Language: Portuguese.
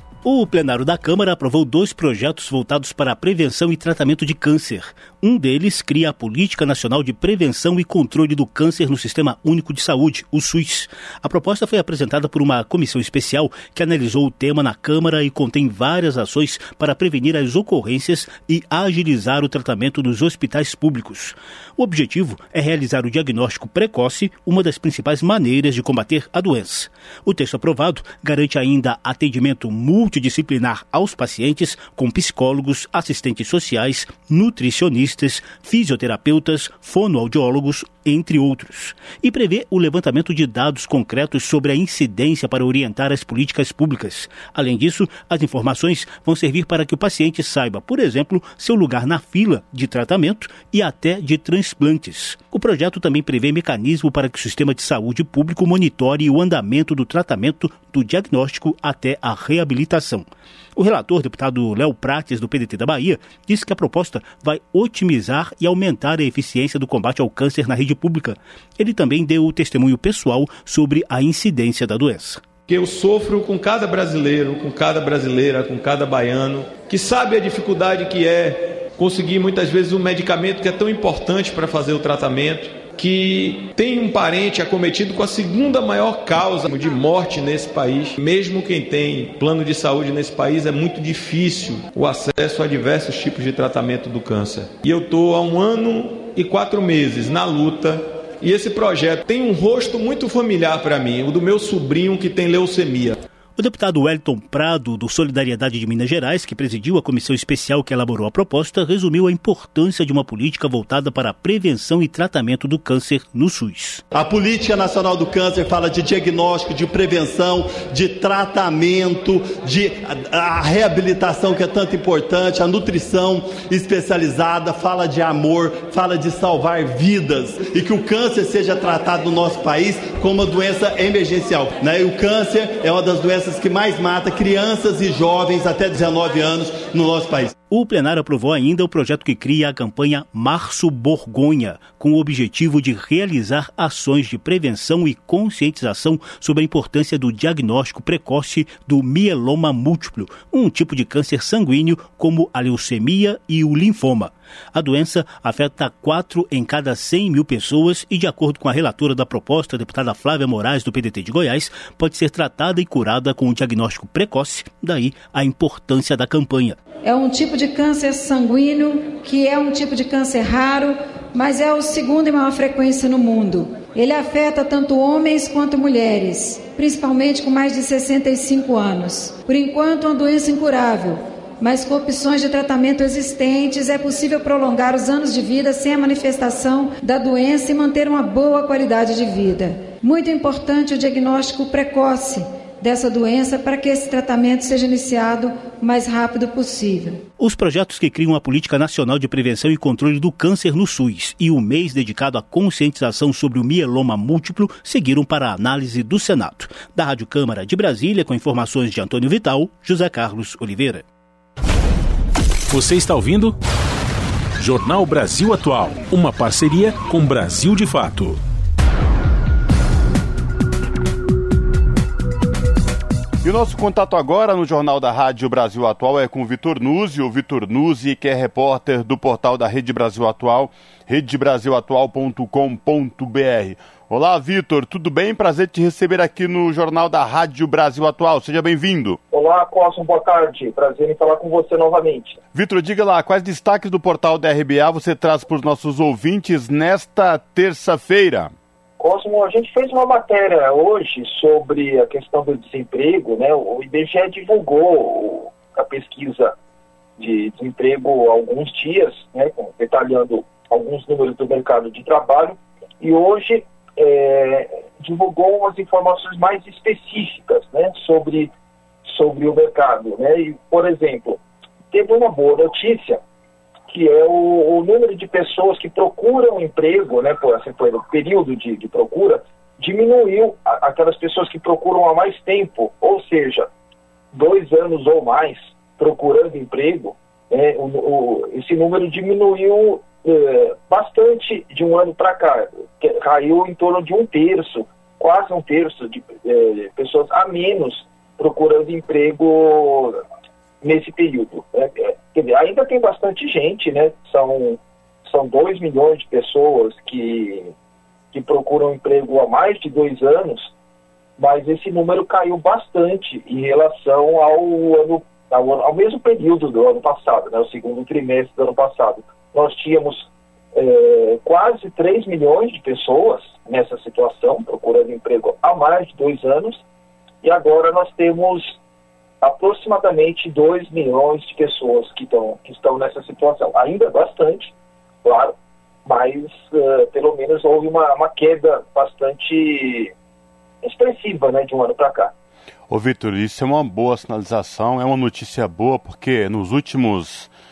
O plenário da Câmara aprovou dois projetos voltados para a prevenção e tratamento de câncer. Um deles cria a Política Nacional de Prevenção e Controle do Câncer no Sistema Único de Saúde, o SUS. A proposta foi apresentada por uma comissão especial que analisou o tema na Câmara e contém várias ações para prevenir as ocorrências e agilizar o tratamento nos hospitais públicos. O objetivo é realizar o diagnóstico precoce, uma das principais maneiras de combater a doença. O texto aprovado garante ainda atendimento multidisciplinar aos pacientes com psicólogos, assistentes sociais, nutricionistas, fisioterapeutas, fonoaudiólogos, entre outros, e prevê o levantamento de dados concretos sobre a incidência para orientar as políticas públicas. Além disso, as informações vão servir para que o paciente saiba, por exemplo, seu lugar na fila de tratamento e até de transplantes. O projeto também prevê mecanismo para que o sistema de saúde público monitore o andamento do tratamento do diagnóstico até a reabilitação. O relator, deputado Léo Prates, do PDT da Bahia, disse que a proposta vai otimizar e aumentar a eficiência do combate ao câncer na rede pública. Ele também deu o testemunho pessoal sobre a incidência da doença. Que eu sofro com cada brasileiro, com cada brasileira, com cada baiano, que sabe a dificuldade que é conseguir muitas vezes um medicamento que é tão importante para fazer o tratamento que tem um parente acometido com a segunda maior causa de morte nesse país. Mesmo quem tem plano de saúde nesse país, é muito difícil o acesso a diversos tipos de tratamento do câncer. E eu estou há um ano e quatro meses na luta e esse projeto tem um rosto muito familiar para mim, o do meu sobrinho que tem leucemia. O deputado Wellington Prado, do Solidariedade de Minas Gerais, que presidiu a comissão especial que elaborou a proposta, resumiu a importância de uma política voltada para a prevenção e tratamento do câncer no SUS. A Política Nacional do Câncer fala de diagnóstico, de prevenção, de tratamento, de a, reabilitação que é tanto importante, a nutrição especializada, fala de amor, fala de salvar vidas e que o câncer seja tratado no nosso país como uma doença emergencial. Né? E o câncer é uma das doenças doenças que mais mata crianças e jovens até 19 anos no nosso país. O plenário aprovou ainda o projeto que cria a campanha Março Borgonha, com o objetivo de realizar ações de prevenção e conscientização sobre a importância do diagnóstico precoce do mieloma múltiplo, um tipo de câncer sanguíneo como a leucemia e o linfoma. A doença afeta 4 em cada 100 mil pessoas e, de acordo com a relatora da proposta, a deputada Flávia Moraes, do PDT de Goiás, pode ser tratada e curada com o diagnóstico precoce, daí a importância da campanha. É um tipo de câncer sanguíneo que é um tipo de câncer raro, mas é o segundo em maior frequência no mundo. Ele afeta tanto homens quanto mulheres, principalmente com mais de 65 anos. Por enquanto, é uma doença incurável, mas com opções de tratamento existentes é possível prolongar os anos de vida sem a manifestação da doença e manter uma boa qualidade de vida. Muito importante o diagnóstico precoce dessa doença para que esse tratamento seja iniciado o mais rápido possível. Os projetos que criam a Política Nacional de Prevenção e Controle do Câncer no SUS e o mês dedicado à conscientização sobre o mieloma múltiplo seguiram para a análise do Senado. Da Rádio Câmara de Brasília, com informações de Antônio Vital, José Carlos Oliveira. Você está ouvindo? Jornal Brasil Atual, uma parceria com Brasil de Fato. E o nosso contato agora no Jornal da Rádio Brasil Atual é com o Vitor Nuzzi, o Vitor Nuzzi, que é repórter do portal da Rede Brasil Atual, redebrasilatual.com.br. Olá, Vitor, tudo bem? Prazer te receber aqui no Jornal da Rádio Brasil Atual. Seja bem-vindo. Olá, Cosmo, boa tarde. Prazer em falar com você novamente. Vitor, diga lá, quais destaques do portal da RBA você traz para os nossos ouvintes nesta terça-feira? Cosmo, a gente fez uma matéria hoje sobre a questão do desemprego, né? O IBGE divulgou a pesquisa de desemprego há alguns dias, né? Detalhando alguns números do mercado de trabalho. E hoje é, divulgou umas informações mais específicas né, sobre, sobre o mercado. Né? E, por exemplo, teve uma boa notícia, que é o, o número de pessoas que procuram emprego, né, por, assim, por período de, de procura, diminuiu a, aquelas pessoas que procuram há mais tempo, ou seja, dois anos ou mais procurando emprego, né, o, o, esse número diminuiu é, bastante de um ano para cá. Caiu em torno de um terço, quase um terço de é, pessoas a menos procurando emprego nesse período. Né? É, quer dizer, ainda tem bastante gente, né? São, são 2 milhões de pessoas que, que procuram emprego há mais de dois anos, mas esse número caiu bastante em relação ao ano ao, ao mesmo período do ano passado, né, o segundo trimestre do ano passado nós tínhamos é, quase 3 milhões de pessoas nessa situação, procurando emprego há mais de dois anos, e agora nós temos aproximadamente 2 milhões de pessoas que, tão, que estão nessa situação. Ainda bastante, claro, mas uh, pelo menos houve uma, uma queda bastante expressiva né, de um ano para cá. Ô Vitor, isso é uma boa sinalização, é uma notícia boa, porque nos últimos